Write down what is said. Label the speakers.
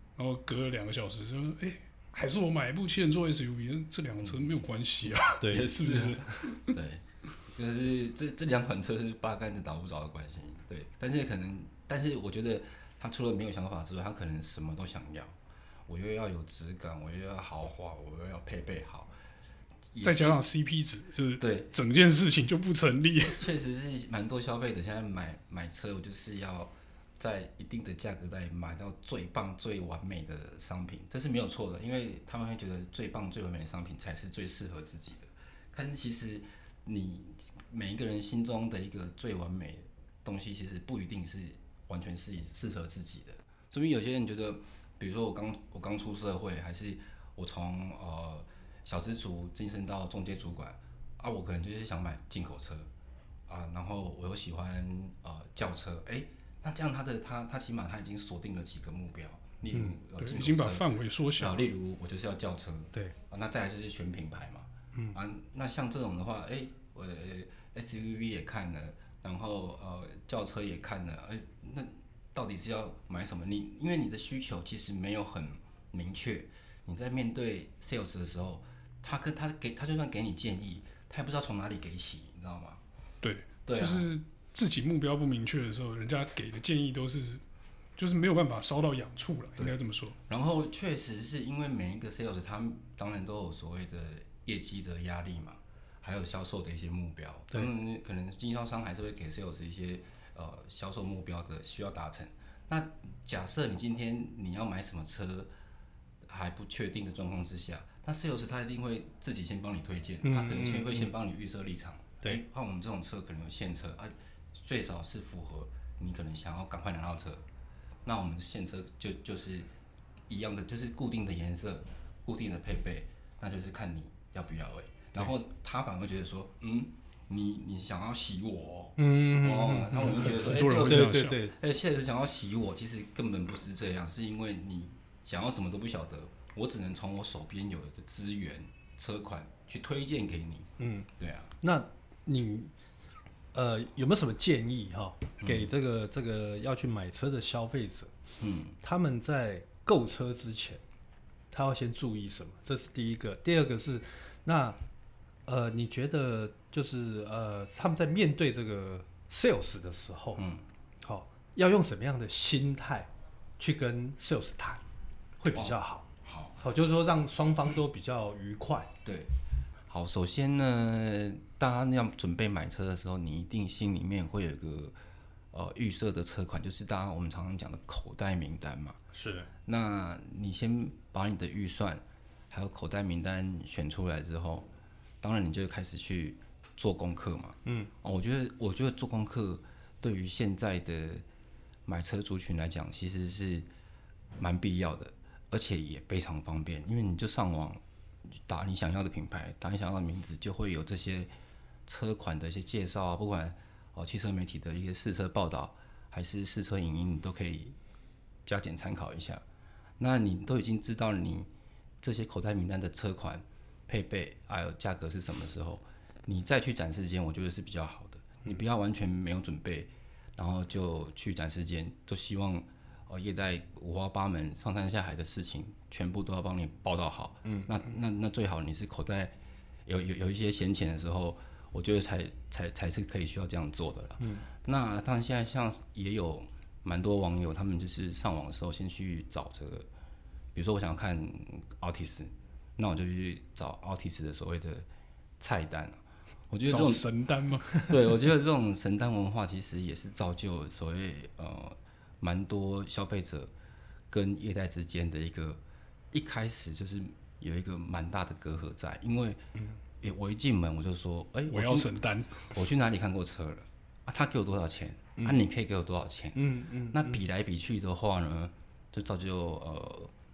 Speaker 1: 然后隔了两个小时就说，哎、欸，还是我买一部七人座 SUV，这两个车没有关系啊，
Speaker 2: 嗯、对，是不是？
Speaker 3: 对，就是这这两款车是八竿子打不着的关系，对。但是可能，但是我觉得他除了没有想法之外，他可能什么都想要。我又要有质感，我又要豪华，我又要配备好。
Speaker 1: 再加上 CP 值，就是对整件事情就不成立。
Speaker 3: 确实是蛮多消费者现在买买车，我就是要在一定的价格带买到最棒、最完美的商品，这是没有错的，因为他们会觉得最棒、最完美的商品才是最适合自己的。但是其实你每一个人心中的一个最完美东西，其实不一定是完全是适合自己的。所以有些人觉得，比如说我刚我刚出社会，还是我从呃。小资族晋升到中介主管啊，我可能就是想买进口车啊，然后我又喜欢呃轿车，哎、欸，那这样他的他他起码他已经锁定了几个目标，例如、
Speaker 1: 嗯、已经把范围缩小，
Speaker 3: 例如我就是要轿车，
Speaker 2: 对
Speaker 3: 啊，那再来就是选品牌嘛，嗯啊，那像这种的话，哎、欸，我 SUV 也看了，然后呃轿车也看了，哎、欸，那到底是要买什么？你因为你的需求其实没有很明确，你在面对 sales 的时候。他跟他给他就算给你建议，他也不知道从哪里给起，你知道吗？
Speaker 1: 对，对啊，就是自己目标不明确的时候，人家给的建议都是，就是没有办法烧到痒处了，应该这么说。
Speaker 3: 然后确实是因为每一个 sales，他们当然都有所谓的业绩的压力嘛，还有销售的一些目标。对，可能经销商还是会给 sales 一些呃销售目标的需要达成。那假设你今天你要买什么车还不确定的状况之下。那 sales 他一定会自己先帮你推荐，
Speaker 2: 嗯
Speaker 3: 他可能先会先帮你预设立场。
Speaker 2: 对，
Speaker 3: 换我们这种车可能有现车啊，最少是符合你可能想要赶快拿到车。那我们现车就就是一样的，就是固定的颜色、固定的配备，那就是看你要不要哎。然后他反而觉得说，嗯，你你想要洗我，
Speaker 2: 嗯
Speaker 3: 哦，他们就觉得说，哎，
Speaker 1: 这样想
Speaker 2: 对对对，
Speaker 3: 哎，现在想要洗我，其实根本不是这样，是因为你想要什么都不晓得，我只能从我手边有的资源、车款去推荐给你。
Speaker 2: 嗯，
Speaker 3: 对啊，
Speaker 2: 那你呃有没有什么建议哈、给这个这个要去买车的消费者？
Speaker 3: 嗯，
Speaker 2: 他们在购车之前，他要先注意什么？这是第一个。第二个是，那呃，你觉得就是呃，他们在面对这个 sales 的时候，
Speaker 3: 嗯，
Speaker 2: 好、要用什么样的心态去跟 sales 谈，会比较好？
Speaker 3: 好，
Speaker 2: 就是说让双方都比较愉快。
Speaker 3: 对，好，首先呢，大家要准备买车的时候，你一定心里面会有一个呃预设的车款，就是大家我们常常讲的口袋名单嘛。
Speaker 2: 是，
Speaker 3: 那你先把你的预算还有口袋名单选出来之后，当然你就开始去做功课嘛。
Speaker 2: 嗯，
Speaker 3: 哦，我觉得我觉得做功课对于现在的买车族群来讲，其实是蛮必要的，而且也非常方便，因为你就上网打你想要的品牌，打你想要的名字，就会有这些车款的一些介绍啊，不管哦汽车媒体的一些试车报道，还是试车影音，你都可以加减参考一下。那你都已经知道你这些口袋名单的车款配备还有价格是什么时候，你再去展示间，我觉得是比较好的。你不要完全没有准备，然后就去展示间，都希望呃业代五花八门、上山下海的事情，全部都要帮你报道好。嗯，那那那最好你是口袋有有有一些闲钱的时候，我觉得才才才是可以需要这样做的了。嗯，那当然现在像也有蛮多网友，他们就是上网的时候先去找这个，比如说我想要看 Altis，那我就去找 Altis 的所谓的菜单。我觉得这
Speaker 1: 找
Speaker 3: 种
Speaker 1: 神单吗？
Speaker 3: 对，我觉得这种神单文化其实也是造就所谓呃蛮多消费者跟业代之间的一个一开始就是有一个蛮大的隔阂在，因为诶我一进门我就说，哎、
Speaker 1: 我
Speaker 3: 去
Speaker 1: 要神单，
Speaker 3: 我去哪里看过车了啊？他给我多少钱？啊，你可以给我多少钱？
Speaker 2: 嗯嗯，
Speaker 3: 那比来比去的话呢，就造就呃，